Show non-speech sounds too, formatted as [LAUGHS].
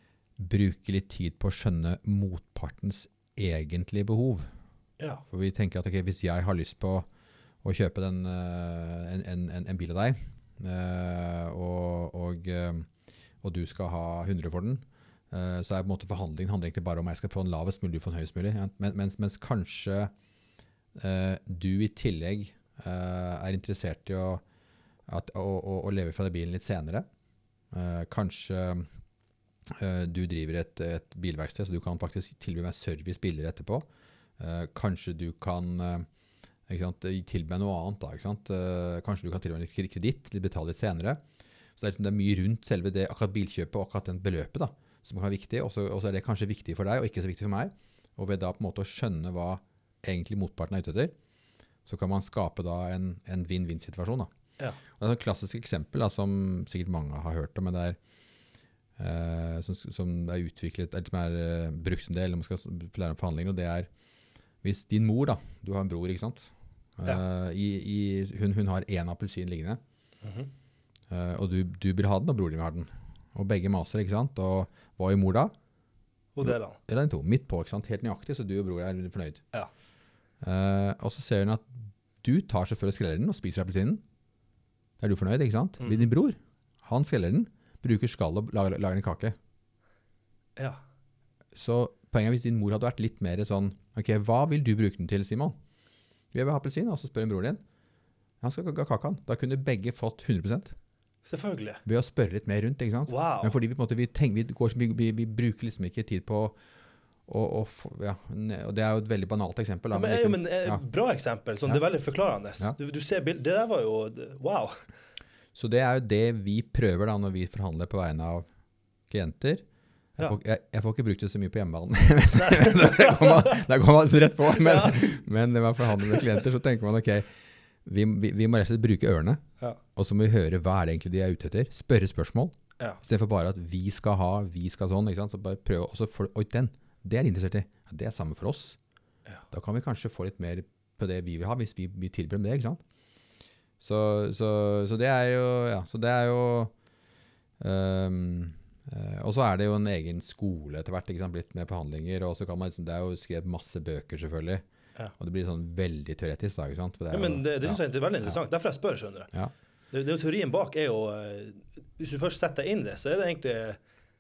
bruke litt tid på å skjønne motpartens egentlige behov. ja. For vi tenker at okay, hvis jeg har lyst på å kjøpe den, eh, en, en, en, bil av deg, eh, og, og, eh, og du skal ha 100 for den, så er på en måte forhandlingen handler egentlig bare om jeg skal få den lavest mulig, du får den høyest mulig. Mens, mens kanskje du i tillegg er interessert i å, at, å, å, å leve fra den bilen litt senere. Kanskje du driver et, et bilverksted, så du kan faktisk tilby meg service billigere etterpå. Eh, kanskje du kan eh, ikke sant, tilby meg noe annet. Da? Eh, kanskje du kan tilby meg litt kreditt, betale litt senere. Så det er, liksom, det er mye rundt selve det, akkurat bilkjøpet og akkurat den beløpet da, som kan være viktig. Og så er det kanskje viktig for deg og ikke så viktig for meg. Og ved da på en måte å skjønne hva egentlig motparten er ute etter, så kan man skape da en, en vinn-vinn-situasjon. da. Ja. Og det er et klassisk eksempel da, som sikkert mange har hørt om, men det er eh, som, som er utviklet, eller som er eh, brukt en del når man skal lære om forhandlinger, og det er hvis din mor, da, du har en bror, ikke sant? Eh, i, i, hun, hun har én appelsin liggende, Mhm. eh, og du, du vil ha den, og broren din vil ha den. Og begge maser, ikke sant? Og hva gjør mor da? Og delene. Eller den to, midt på, ikke sant? Helt nøyaktig, så du og bror er fornøyd. Ja. Uh, og så ser hun at du tar selvfølgelig og skreller den og spiser appelsinen. Da er du fornøyd, ikke sant? Mm. Din bror, han skreller den, bruker skall og lager, lager en kake. Ja. Så poenget er hvis din mor hadde vært litt mer sånn, ok, hva vil du bruke den til, Simon? Jeg vil ha appelsin, og så spør hun broren din. Han skal ha kakaen. Da kunne begge fått 100% Selvfølgelig. ved å spørre litt mer rundt. ikke sant? Wow. Men fordi vi, på en måte, vi, tenker, vi, går, vi, vi, vi bruker liksom ikke tid på og, få- ja, og Det er jo et veldig banalt eksempel. Da, Ja, men, liksom, jo, men eh, ja. Bra eksempel. Sånn, Ja. Det er veldig forklarende. Du, du ser bildet. Det der var jo Wow. Så det er jo det vi prøver da når vi forhandler på vegne av klienter. Jeg, Ja. får, jeg, jeg får ikke brukt det så mye på hjemmebane. [LAUGHS] der går man, der man rett på. Men, men når man forhandler med klienter, så tenker man ok, vi, vi, vi må rett og slett bruke ørene. Ja. Og så må vi høre hva er det egentlig de er ute etter. Spørre spørsmål. Ja. Istedenfor bare at vi skal ha, vi skal sånn. ikke sant? Så bare prøve, og så får Oi, den. Det er de interessert i. Ja, det er samme for oss. Ja. Da kan vi kanskje få litt mer på det vi vil ha, hvis vi, vi tilbyr dem det. ikke sant? Så, så, så det er jo Ja, så det er jo um, Og så er det jo en egen skole etter hvert, ikke sant? blitt med behandlinger. og så kan man liksom, Det er jo skrevet masse bøker, selvfølgelig. Ja. Og det blir sånn veldig teoretisk. da, ikke sant? For det er Ja, men det, det synes jeg er veldig interessant. Derfor jeg spør, skjønner du. Ja. Det, det Teorien bak er jo eh, Hvis du først setter inn det, så er det egentlig